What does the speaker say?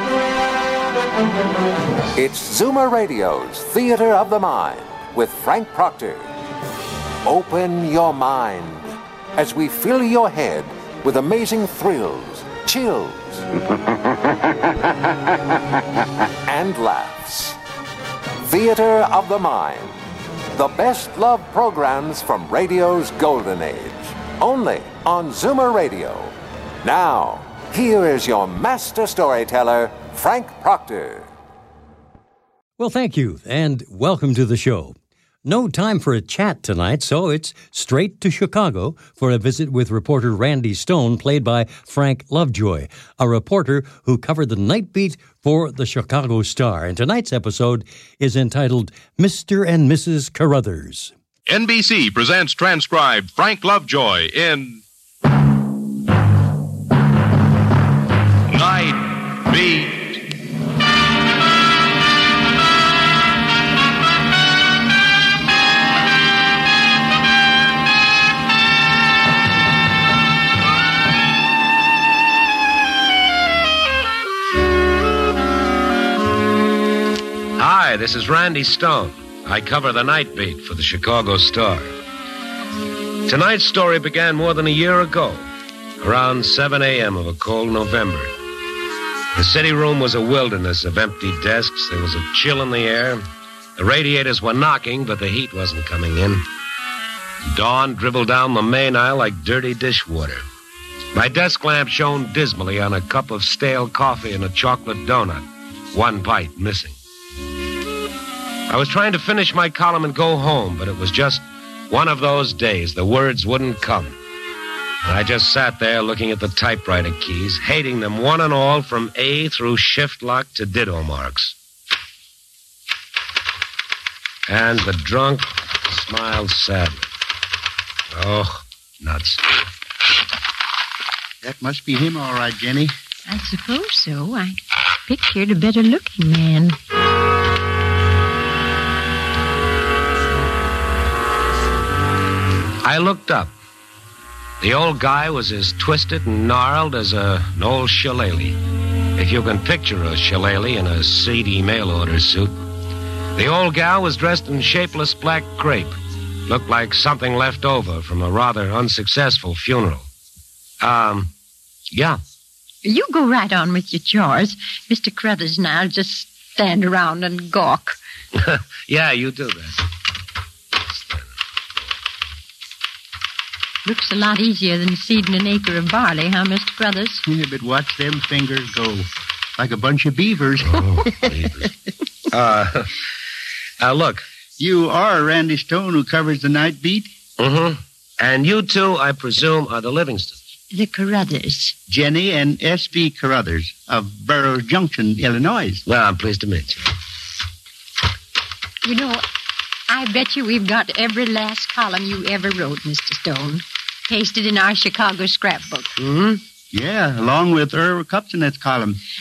It's Zoomer Radio's Theater of the Mind with Frank Proctor. Open your mind as we fill your head with amazing thrills, chills, and laughs. Theater of the Mind. The best love programs from radio's golden age. Only on Zoomer Radio. Now, here is your master storyteller, Frank Proctor. Well, thank you, and welcome to the show. No time for a chat tonight, so it's straight to Chicago for a visit with reporter Randy Stone, played by Frank Lovejoy, a reporter who covered the night beat for the Chicago Star. And tonight's episode is entitled Mr. and Mrs. Carruthers. NBC presents transcribed Frank Lovejoy in Night Beat. Hi, this is Randy Stone. I cover the night beat for the Chicago Star. Tonight's story began more than a year ago, around 7 a.m. of a cold November. The city room was a wilderness of empty desks. There was a chill in the air. The radiators were knocking, but the heat wasn't coming in. Dawn dribbled down the main aisle like dirty dishwater. My desk lamp shone dismally on a cup of stale coffee and a chocolate donut, one bite missing. I was trying to finish my column and go home, but it was just one of those days. The words wouldn't come. And I just sat there looking at the typewriter keys, hating them one and all from A through shift lock to ditto marks. And the drunk smiled sadly. Oh, nuts. That must be him, all right, Jenny. I suppose so. I pictured a better looking man. I looked up. The old guy was as twisted and gnarled as a, an old shillelagh. If you can picture a shillelagh in a seedy mail order suit. The old gal was dressed in shapeless black crepe. Looked like something left over from a rather unsuccessful funeral. Um, yeah. You go right on with your chores. Mr. Cruthers and I'll just stand around and gawk. yeah, you do that. Looks a lot easier than seeding an acre of barley, huh, Mr. Cruthers? Yeah, but watch them fingers go. Like a bunch of beavers. Oh, Uh, uh look. you are Randy Stone who covers the night beat? Mm-hmm. And you two, I presume, are the Livingstons. The Carruthers. Jenny and S.B. Carruthers of Burroughs Junction, Illinois. Well, I'm pleased to meet you. You know, I bet you we've got every last column you ever wrote, Mr. Stone, pasted in our Chicago scrapbook, Mm-hmm. Yeah, along with Irv Cupsonet's column.